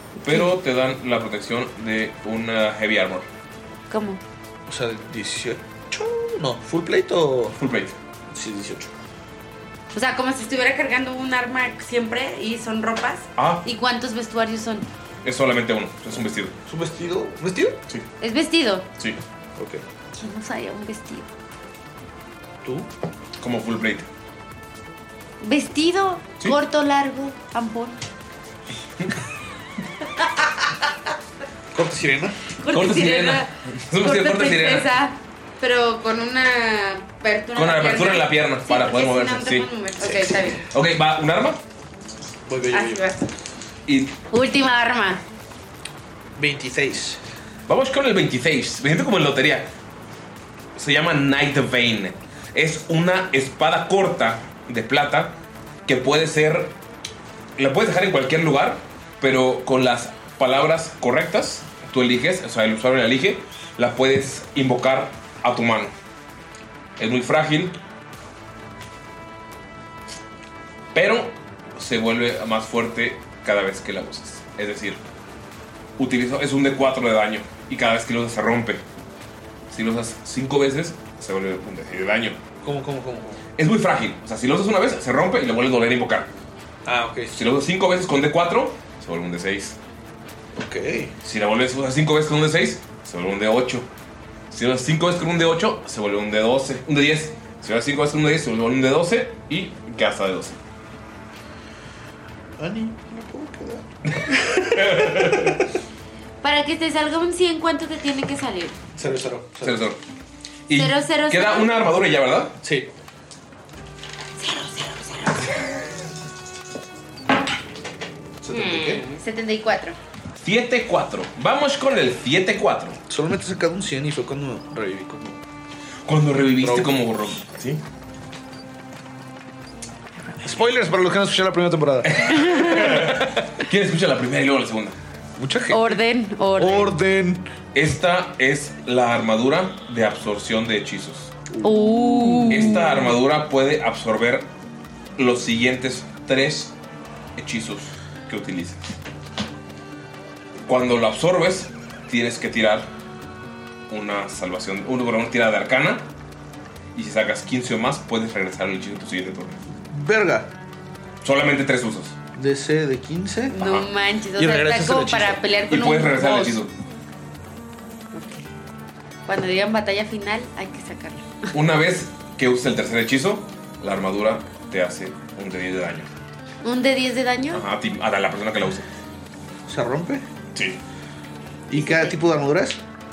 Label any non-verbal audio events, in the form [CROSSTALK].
Pero te dan la protección de una heavy armor. ¿Cómo? O sea, 18. No, full plate o. Full plate. Sí, 18. O sea, como si estuviera cargando un arma siempre y son ropas. Ah, ¿Y cuántos vestuarios son? es solamente uno. Es un vestido. ¿Es un vestido? ¿Un vestido? Sí. ¿Es vestido? Sí. Ok. ¿Quién usaría un vestido? ¿Tú? Como full plate. ¿Vestido? ¿Corto, largo, ampón? Corte sirena. Corte [LAUGHS] Corte sirena. sirena. Corte Corte sirena. princesa, pero con una apertura Con en la la apertura en la pierna Sí, para porque poder si no, moverse. no Sí. puedes mover. Ok, está bien. Ok, va, ¿un arma? Así va. Y Última arma. 26. Vamos con el 26. Me siento como en lotería. Se llama Night Vein. Es una espada corta de plata que puede ser. La puedes dejar en cualquier lugar, pero con las palabras correctas, tú eliges, o sea, el usuario la elige, la puedes invocar a tu mano. Es muy frágil, pero se vuelve más fuerte cada vez que la usas. Es decir, utilizo, es un D4 de daño y cada vez que lo usas se rompe. Si lo usas 5 veces, se vuelve un D6 de daño. ¿Cómo, cómo, cómo? Es muy frágil. O sea, si lo usas una vez, se rompe y lo vuelves a volver a invocar. Ah, ok. Si lo usas 5 veces con D4, se vuelve un D6. Ok. Si la vuelves a usar 5 veces con un D6, se vuelve un D8. Si lo usas 5 veces con un D8, se vuelve un D12. Un D10. Si lo usas 5 veces con un D10, se vuelve un D12 y gasta D12. Ani, no puedo quedar. Para que te salga un 100, ¿cuánto te tiene que salir? Cero, cero. Cero, cero. Y Cero, cero, queda cero. una armadura ya, ¿verdad? Sí. Mm, 74. 7-4. Vamos con el 7-4. Solamente he sacado un 100 y fue cuando reviví como. Cuando reviviste como Rob. Sí. Spoilers para los que no escucharon la primera temporada. ¿Quién escucha la primera y luego la segunda? Mucha gente. Orden, orden. Orden. Esta es la armadura de absorción de hechizos. Uh. Esta armadura puede absorber los siguientes tres hechizos que utilices. Cuando lo absorbes, tienes que tirar una salvación, una, una tirada de arcana. Y si sacas 15 o más, puedes regresar el hechizo en tu siguiente turno. Verga. Solamente tres usos. DC de 15. No Ajá. manches, o Y sea, regresas está como el hechizo. para pelear Y con puedes un regresar el boss. hechizo. Cuando digan batalla final, hay que sacarlo. Una vez que uses el tercer hechizo, la armadura te hace un de 10 de daño. ¿Un de 10 de daño? Ajá, a, ti- a la persona que la use. Se rompe. Sí. Y cada tipo de armadura es.